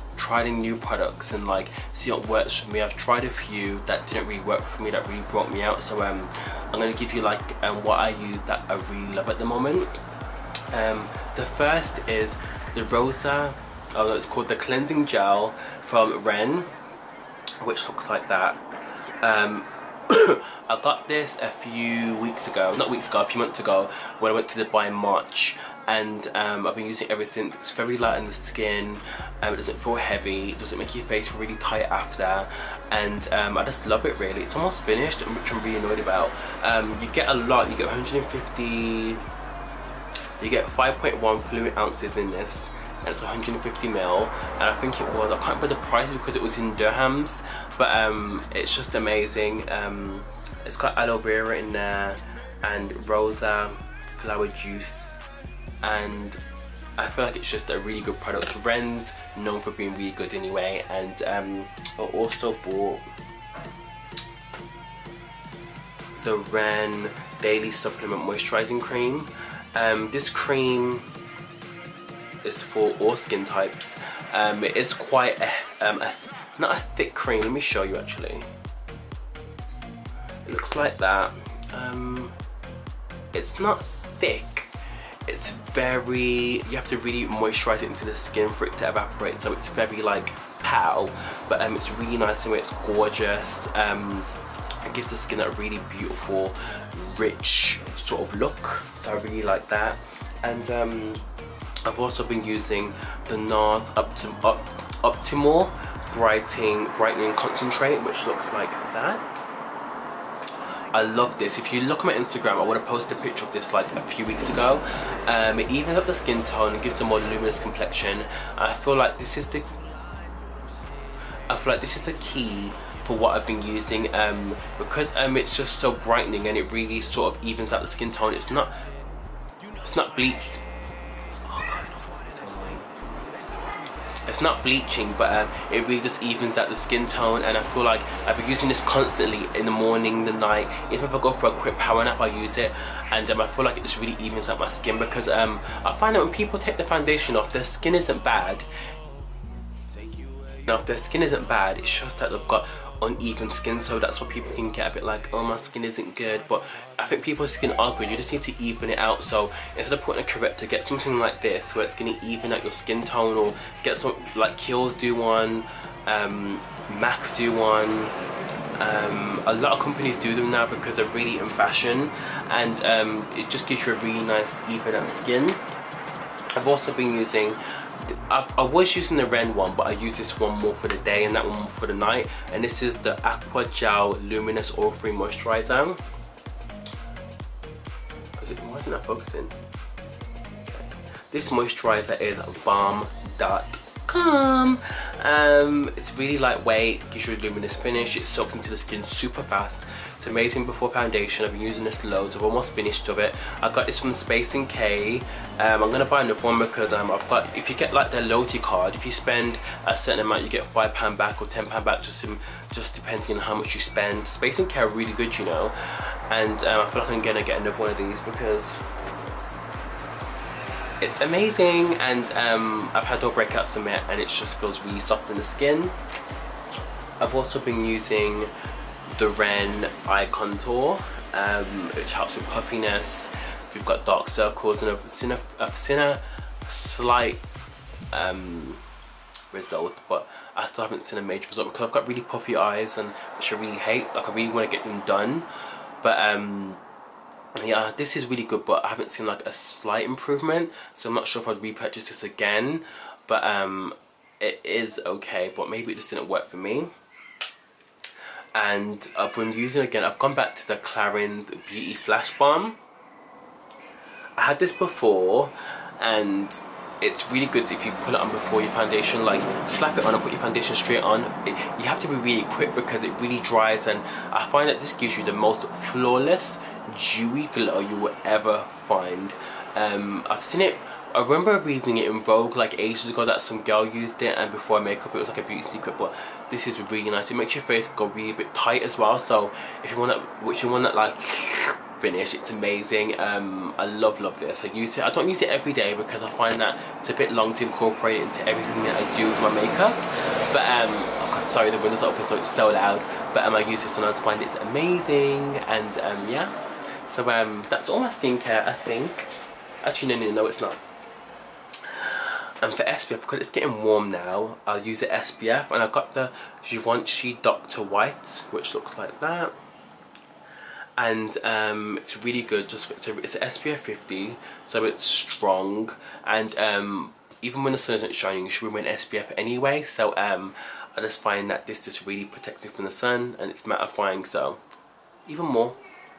trying new products and like see what works for me. I've tried a few that didn't really work for me that really brought me out. So um, I'm going to give you like um, what I use that I really love at the moment. The first is the Rosa oh it's called the cleansing gel from Ren which looks like that. Um, I got this a few weeks ago not weeks ago a few months ago when I went to Dubai in March. And um, I've been using it ever since. It's very light on the skin um, it doesn't feel heavy it doesn't make your face really tight after. And um, I just love it really. It's almost finished which I'm really annoyed about. Um, you get a lot you get 150 you get 5.1 fluid ounces in this and it's 150 ml and I think it was I can't put the price because it was in dirhams but um, it's just amazing. Um, it's got aloe vera in there and rosa flower juice and I feel like it's just a really good product. Ren's known for being really good anyway and um, I also bought the Ren Daily Supplement Moisturizing Cream. Um, this cream is for all skin types. Um, it is quite a, um, a, not a thick cream. Let me show you actually. It looks like that. Um, it's not thick. It's very, you have to really moisturize it into the skin for it to evaporate. So it's very like pow, but um, it's really nice and it's gorgeous. Um, it gives the skin a really beautiful, rich sort of look. So I really like that. And um, I've also been using the NARS Optim Op Optimal Brightening, Brightening Concentrate, which looks like that. I love this. If you look at my Instagram, I would have posted a picture of this like a few weeks ago. Um, it evens up the skin tone, gives a more luminous complexion. I feel like this is the I feel like this is the key for what I've been using um, because um, it's just so brightening and it really sort of evens out the skin tone. It's not it's not bleached it's not bleaching but uh, it really just evens out the skin tone and I feel like I've been using this constantly in the morning, the night. Even if I go for a quick power nap I use it and um, I feel like it just really evens out my skin because um, I find that when people take the foundation off their skin isn't bad. Now if their skin isn't bad it's just that they've got uneven skin so that's what people can get a bit like oh my skin isn't good but I think people's skin are good you just need to even it out so instead of putting a corrector get something like this where it's going to even out your skin tone or get some like Kiehl's do one um, MAC do one um, a lot of companies do them now because they're really in fashion and um, it just gives you a really nice even out skin I've also been using I, I, was using the Ren one, but I use this one more for the day and that one for the night. And this is the Aqua Gel Luminous Oil Free Moisturizer. Why isn't focusing? This moisturizer is balm.com. Um, it's really lightweight, gives you a luminous finish, it soaks into the skin super fast. It's amazing before foundation. I've been using this loads. I've almost finished of it. I got this from Space NK. Um, I'm gonna buy another one because um, I've got. If you get like the loyalty card, if you spend a certain amount, you get five pound back or ten pound back, just just depending on how much you spend. Space NK are really good, you know. And um, I feel like I'm gonna get another one of these because it's amazing and um, I've had no breakouts from it and it just feels really soft in the skin. I've also been using the Ren Eye Contour, um, which helps with puffiness. We've got dark circles and I've seen a, I've seen a slight um, result, but I still haven't seen a major result because I've got really puffy eyes and which I really hate. Like I really want to get them done, but um, yeah, this is really good, but I haven't seen like a slight improvement, so I'm not sure if I'd repurchase this again. But um, it is okay, but maybe it just didn't work for me and I've been using again I've gone back to the Clarins Beauty Flash Balm I had this before and it's really good if you put it on before your foundation like slap it on and put your foundation straight on it, you have to be really quick because it really dries and I find that this gives you the most flawless dewy glow you will ever find. Um, I've seen it I remember reading it in Vogue like ages ago that some girl used it and before makeup it was like a beauty secret but this is really nice. It makes your face go really a bit tight as well so if you want that, if you want that like finish it's amazing. Um, I love love this. I use it I don't use it every day because I find that it's a bit long to incorporate it into everything that I do with my makeup. But um oh sorry the window's open so it's so loud. But um, I use this and I just find it's amazing. And um, yeah so um, that's all my skincare I think. Actually no no no it's not. And for SPF because it's getting warm now I'll use the SPF and I've got the Givenchy Dr. White which looks like that. And um, it's really good just it's, a, it's SPF 50 so it's strong. And um, even when the sun isn't shining you should wear an SPF anyway. So um, I just find that this just really protects me from the sun and it's mattifying so even more